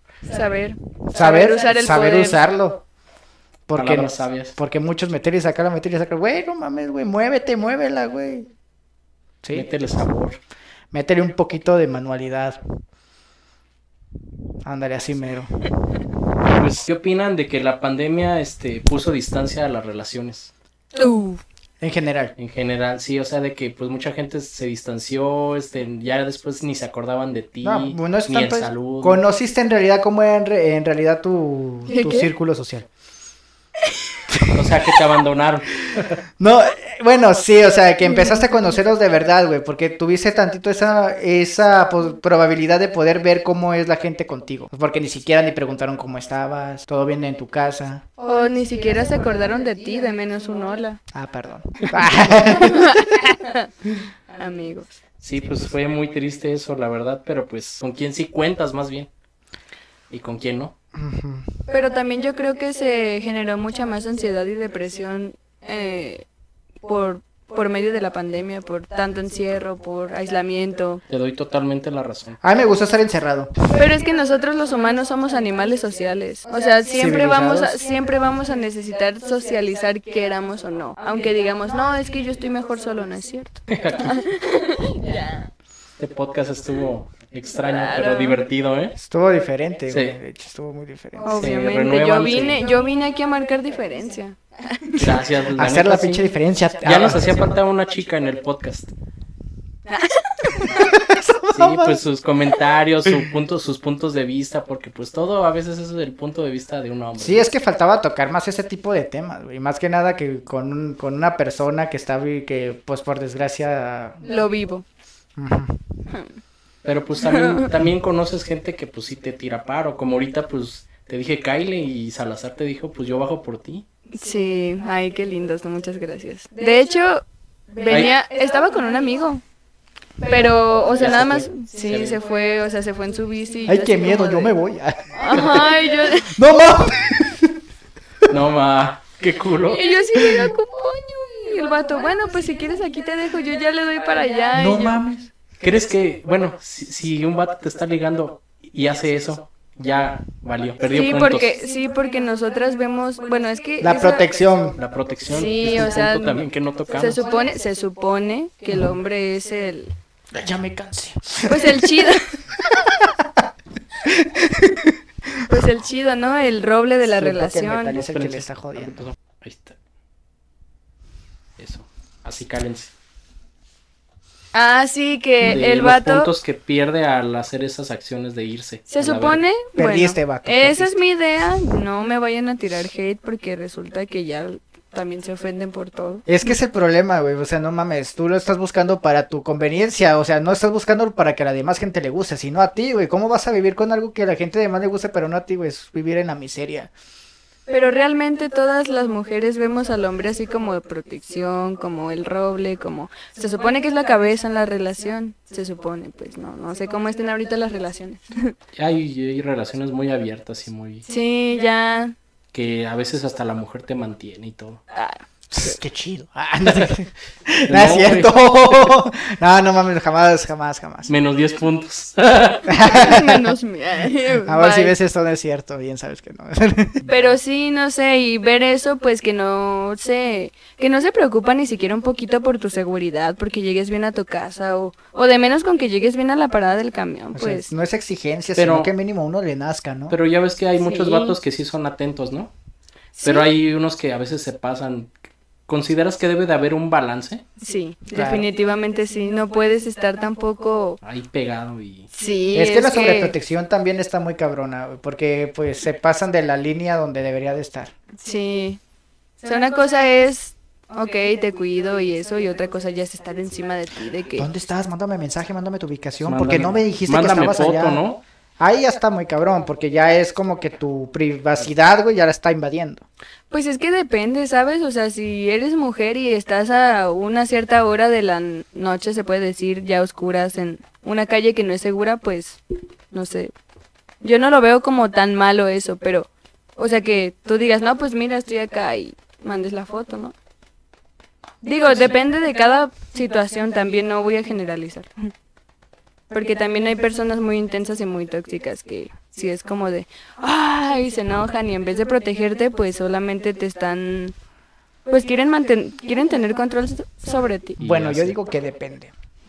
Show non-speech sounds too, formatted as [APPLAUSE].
Saber. Saber, usar el saber poder. usarlo. Porque, Palabras sabias. porque muchos meter y sacarla, meter y sacarla. Güey, no mames, güey, muévete, muévela, güey. Sí, Métele sabor. métele un poquito de manualidad. Ándale, así mero. Pues, ¿qué opinan de que la pandemia este, puso distancia a las relaciones? Tú. En general. En general, sí, o sea, de que pues mucha gente se distanció, este, ya después ni se acordaban de ti, No, no es ni en tanto eso. salud. Conociste en realidad cómo era en, re- en realidad tu, ¿Qué, tu qué? círculo social. [LAUGHS] O sea, que te abandonaron. No, eh, bueno, sí, o sea, que empezaste a conocerlos de verdad, güey, porque tuviste tantito esa, esa po- probabilidad de poder ver cómo es la gente contigo. Porque ni siquiera ni preguntaron cómo estabas, todo bien en tu casa. O ni siquiera se acordaron de ti, de menos un hola, Ah, [LAUGHS] perdón. amigos. Sí, pues fue muy triste eso, la verdad, pero pues con quién sí cuentas más bien y con quién no. Ujú. Pero también yo creo que se generó mucha más ansiedad y depresión eh, por, por medio de la pandemia, por tanto encierro, por aislamiento. Te doy totalmente la razón. A mí me gusta estar encerrado. Pero es que nosotros los humanos somos animales sociales. O sea, siempre vamos a, Civilizados. siempre vamos a necesitar socializar queramos o no. Aunque digamos, no, es que yo estoy mejor solo, no es cierto. Este podcast estuvo extraño, Claro. pero divertido, ¿eh? Estuvo diferente, Sí. güey. De hecho, estuvo muy diferente. Obviamente, yo renuévanse. vine, yo vine aquí a marcar diferencia. Gracias. pues, Hacer la neta, pinche sí. diferencia. Ya nos hacía falta una chica en el podcast. [LAUGHS] Sí, pues sus comentarios, su punto, sus puntos de vista, porque pues todo a veces es el punto de vista de un hombre. Sí, es que faltaba tocar más ese tipo de temas, güey. Más que nada que con, un- con una persona que está, vi- que pues por desgracia... Lo vivo. ujú. Pero pues [LAUGHS] también, también conoces gente que pues sí te tira paro, como ahorita pues te dije Kyle y Salazar te dijo pues yo bajo por ti. Sí, ay, qué lindos, ¿no? muchas gracias. De hecho, venía, estaba con un amigo, pero, o sea, nada Ya se más, fue. Se sí, vino. se fue, o sea, se fue en su bici. y Ay, yo qué así miedo, como yo de- me voy. Ay, yo, ¡No mames! No ma, qué culo. y yo sí le digo, "¿Cómo, coño?". Y el vato, bueno, pues si quieres aquí te dejo, yo ya le doy para allá. y No yo- mames. ¿Crees que, bueno, si, si un vato te está ligando y hace eso, ya valió, perdió Sí, puntos. porque, sí, porque nosotras vemos, bueno, es que... La E-, esa- protección. La protección Sí, es un o sea, punto también que no tocamos. Se supone, se supone que el hombre es el, Ya me cansé. Pues el chido. Pues es el chido, ¿no? El roble de la Siento que el metal relación. es el que Espérense. le está jodiendo. Perdón, Ahí está. Eso. Así cálense. Ah, sí, que De el los vato puntos que pierde al hacer esas acciones de irse. a se la supone. verga. bueno, Perdiste, este vato, Esa perdiste. es mi idea. No me vayan a tirar hate porque resulta que ya también se ofenden por todo. Es que es el problema, güey. O sea, no mames, tú lo estás buscando para tu conveniencia. O sea, no estás buscando para que a la demás gente le guste, sino a ti, güey. ¿Cómo vas a vivir con algo que a la gente demás le guste, pero no a ti, güey? Es vivir en la miseria. Pero realmente todas las mujeres vemos al hombre así como de protección, como el roble, como... Se supone que es la cabeza en la relación, se supone, pues no, no sé cómo estén ahorita las relaciones. Hay, hay relaciones muy abiertas y muy. Sí, ya... [LAUGHS] que a veces hasta la mujer te mantiene y todo. Ah, Qué [LAUGHS] chido. Ah, no, No No, es cierto. [LAUGHS] No, no mames, jamás, jamás, jamás. Menos [LAUGHS] 10 puntos. menos mi- A ver si Bye. ves esto, no es cierto. Bien, sabes que no. [LAUGHS] Pero sí, no sé, y ver eso, pues que no se, que no se preocupa ni siquiera un poquito por tu seguridad, porque llegues bien a tu casa, o, o de menos con que llegues bien a la parada del camión, O sea, pues. no es exigencia, Pero- sino que mínimo uno le nazca, ¿no? Pero ya ves que hay muchos Sí. vatos que sí son atentos, ¿no? Pero Sí, hay unos que a veces se pasan. ¿Consideras que debe de haber un balance? Sí, Claro. definitivamente sí. No puedes estar tampoco. Ahí pegado y. Sí, es que la sobreprotección también está muy cabrona, güey, porque pues se pasan de la línea donde debería de estar. Sí. O sea, una cosa es, ok, te cuido y eso, y otra cosa ya es estar encima de ti, de que. ¿Dónde estás? Mándame mensaje, mándame tu ubicación, mándame- porque no me dijiste mándame que estabas foto, allá. ¿no? Ahí ya está muy cabrón, porque ya es como que tu privacidad, güey, ya la está invadiendo. Pues es que depende, ¿sabes? O sea, si eres mujer y estás a una cierta hora de la n- noche, se puede decir, ya a oscuras, en una calle que no es segura, pues, no sé. Yo no lo veo como tan malo eso, pero, o sea, que tú digas, no, pues mira, estoy acá y mandes la foto, ¿no? Digo, depende de cada situación también, no voy a generalizar. Porque también hay personas muy intensas y muy tóxicas que si es como de, ay, se enojan y en vez de protegerte, pues solamente te están, pues quieren manten- quieren tener control so- sobre ti. Y bueno, ya yo sé. digo que depende.